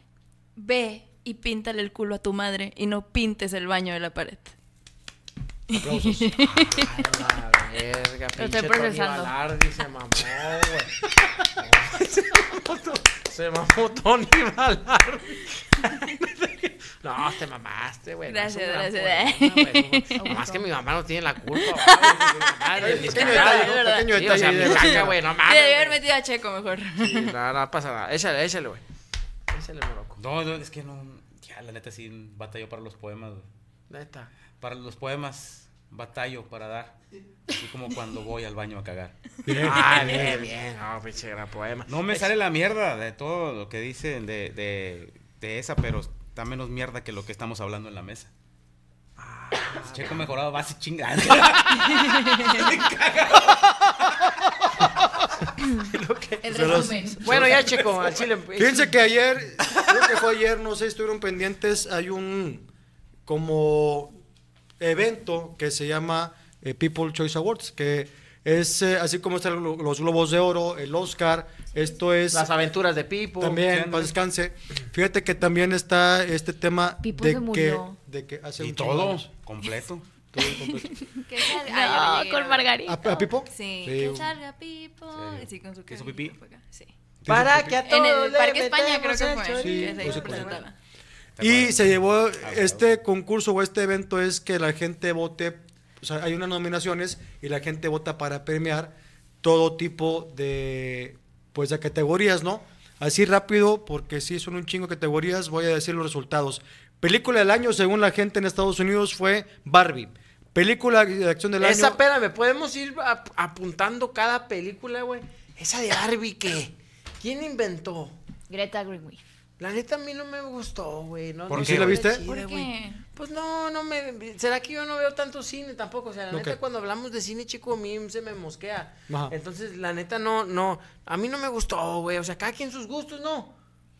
ve y píntale el culo a tu madre y no pintes el baño de la pared. La verga, Lo pinche estoy Tony procesando. Balardi se mamó, güey. se mamó Tony Balardi. No, te mamaste, güey. No, es un gran Gracias, gracias. poema, güey. Nomás que mi mamá no tiene la culpa. güey. Madre, mi Pequeño cara, detalle, es ¿no? verdad. pequeño Sí, o detalle. sea, de me la caga, señora. güey, no Le debí mames. haber güey. metido a Checo mejor. Sí, No, no pasa nada. Échale, échale, güey. Échale, Morocco. No, no, es que no. Ya, la neta sí batallo para los poemas, güey. Neta. Para los poemas, batallo para dar. Así como cuando voy al baño a cagar. Ah, bien, bien. No, pinche gran poema. No me sale la mierda de todo lo que dicen de, de, de esa, pero está menos mierda que lo que estamos hablando en la mesa. Si Checo mejorado va a ser chingada. El resumen. Bueno, ya, Checo, al chile. Fíjense que ayer, creo que fue ayer, no sé, estuvieron pendientes, hay un como evento que se llama eh, People Choice Awards, que es eh, así como están lo- los Globos de Oro, el Oscar, esto es Las aventuras de Pipo. también, paz descanse. Fíjate que también está este tema Pipo de se que, murió. de que hace y un chingo todo, de años. completo. Que salga- No, Ah, yo le llegué a con ver. Margarita. ¿A, a Pipo? Sí, Sí. que salga Pipo. Sí. Y sí, con su ¿Que hizo carita pipí? fue acá, Sí. Ah, Para que a En todos el le Parque España creo metemos que el fue. chorizo. Sí, que pues, se presentaba. Y se llevó bueno. este concurso o este evento es que la gente vote, o sea, hay unas nominaciones y la gente vota para premiar todo tipo de, pues, de categorías, ¿no? Así rápido, porque sí son un chingo de categorías, voy a decir los resultados. Película del año, según la gente en Estados Unidos, fue Barbie. Película de acción del Esa, año. espérame, podemos ir ap- apuntando cada película, güey. Esa de Barbie, ¿qué? ¿Quién inventó? Greta Greenwich. La neta a mí no me gustó, güey. No, ¿Por no qué, se me güey? ¿Sí la viste? chida, ¿Por qué? güey. Pues no, no me. ¿Será que yo no veo tanto cine tampoco? O sea, la Ok. neta cuando hablamos de cine, chico, a mí se me mosquea. Ajá. Entonces, la neta no, no. A mí no me gustó, güey. O sea, cada quien sus gustos, ¿no?